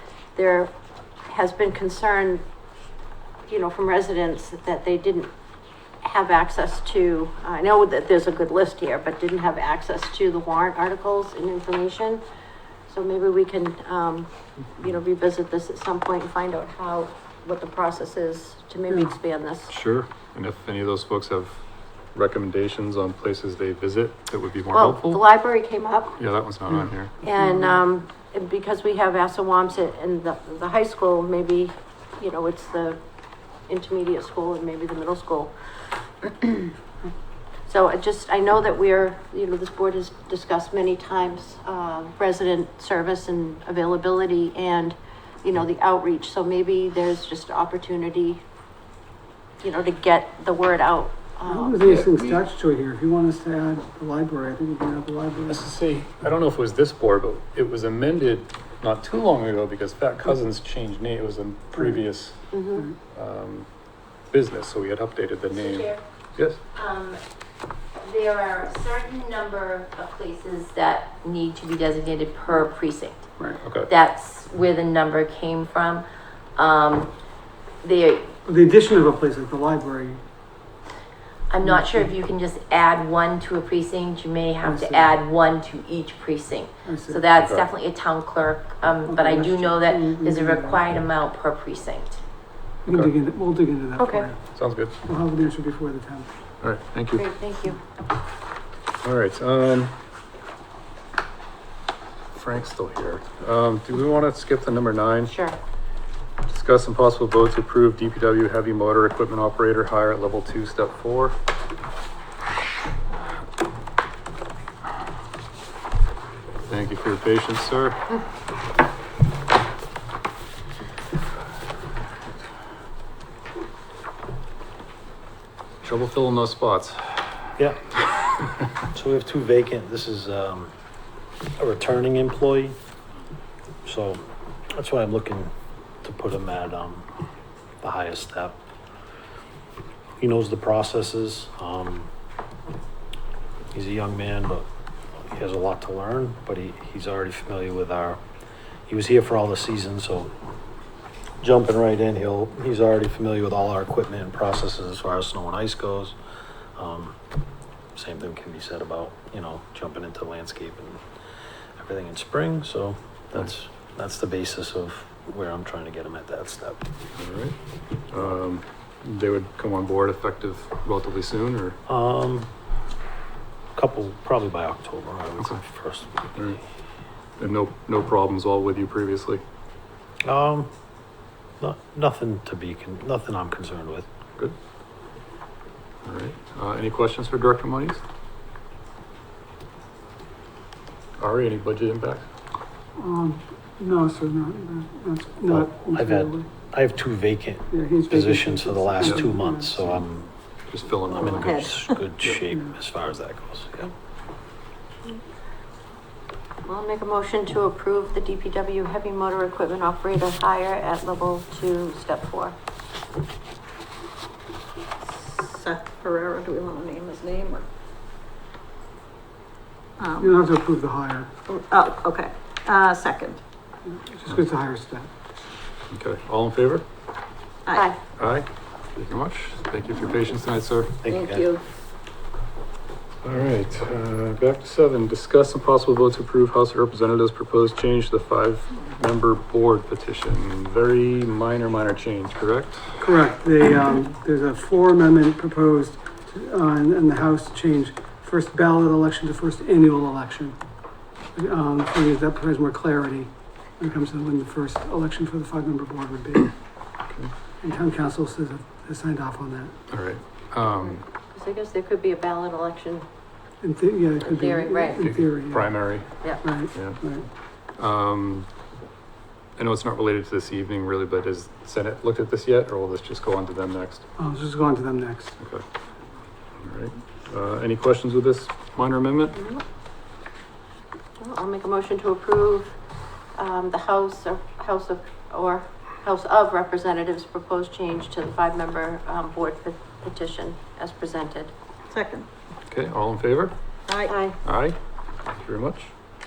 there has been concern, you know, from residents that they didn't have access to, I know that there's a good list here, but didn't have access to the warrant articles and information. So maybe we can, um, you know, revisit this at some point and find out how, what the process is to maybe expand this. Sure, and if any of those folks have recommendations on places they visit that would be more Well, the helpful? library came up Yeah, that one's not on here. and, um, and because we have Assawamsett and the, the high school, maybe, you know, it's the intermediate school and maybe the middle school. So I just, I know that we're, you know, this board has discussed many times, uh, resident service and availability and, you know, the outreach, so maybe there's just opportunity, you know, to get the word out. I um, don't think there's anything we- statutory here. If you want us to add the library, I think we can add the library. Hmm. Let's just see, I don't know if it was this board, but it was amended not too long ago because Fat Cousins changed name, it was a previous, mhm. um, business, so we had updated the name. Chair, Yes, um, there are a certain number of places that need to be designated per precinct. Right. okay, That's where the number came from. Um, there, The addition of a place like the library, I'm not sure if you can just add one to a precinct, you may have I see. to add one to each precinct. I see. So that's Okay. definitely a town clerk, um, but I do know that there's a required amount per precinct. We'll dig Okay. into, we'll dig into that for Okay. you. sounds good. We'll have an answer before the tenth. All right, thank you. Great, thank you. All right, um, Frank's still here. Um, do we want to skip to number nine? Sure. Discuss some possible vote to approve DPW heavy motor equipment operator hire at level two, step four. Thank you for your patience, sir. Trouble filling those spots. Yeah. So we have two vacant, this is um, a returning employee. So that's why I'm looking to put him at um, the highest step. He knows the processes. um, He's a young man, but he has a lot to learn, but he, he's already familiar with our, he was here for all the seasons, so jumping right in, he'll, he's already familiar with all our equipment and processes as far as snow and ice goes. Um, same thing can be said about, you know, jumping into landscape and everything in spring, so that's, that's the basis of where I'm trying to get him at that step. All right. Um, They would come on board effective relatively soon, or? Um, couple, probably by October, I would say Okay. first. All right. And no, no problems all with you previously? Um, no, nothing to be, con- nothing I'm concerned with. All right. Uh, any questions for Director Moniz? Ari, any budget impact? Um, no, sir, not, that's Well, not. I've had entirely. I have two vacant Yeah, he's positions for the last two Yeah. months, so I'm, Just filling I'm in them Okay. in. good, good shape as far as that goes, yeah. I'll make a motion to approve the DPW heavy motor equipment operator hire at level two, step four. Seth Pereira, do we want to name his name or? You Um, don't have to approve the hire, oh, okay, uh, second. just because the hire step. Okay, all in favor? Aye. Aye. Thank you very much. Thank you for your patience tonight, sir. guys. Thank you. All right, uh, back to seven, discuss some possible votes to approve House of Representatives proposed change to the five-member board petition. Very minor, minor change, correct? Correct, the, um, there's a floor amendment proposed, to- uh, in, in the House to change first ballot election to first annual election. Um, the thing is, that provides more clarity when it comes to when the first election for the five-member board would be. And town council says, has signed off on that. All right, um, Because I guess there could be a ballot election. In the, yeah, it could be. Theory, right. In theory, yeah. primary, Right, yeah. right. Um, I know it's not related to this evening really, but has Senate looked at this yet, or will this just go on to them next? I'll just go on to them next. Okay. All right. Uh, any questions with this minor amendment? Mm-hmm. I'll make a motion to approve, um, the House or House of, or House of Representatives proposed change to the five-member, um, board pe- petition as presented. Second. Okay, all in favor? Aye. Aye. Aye. Thank you very much.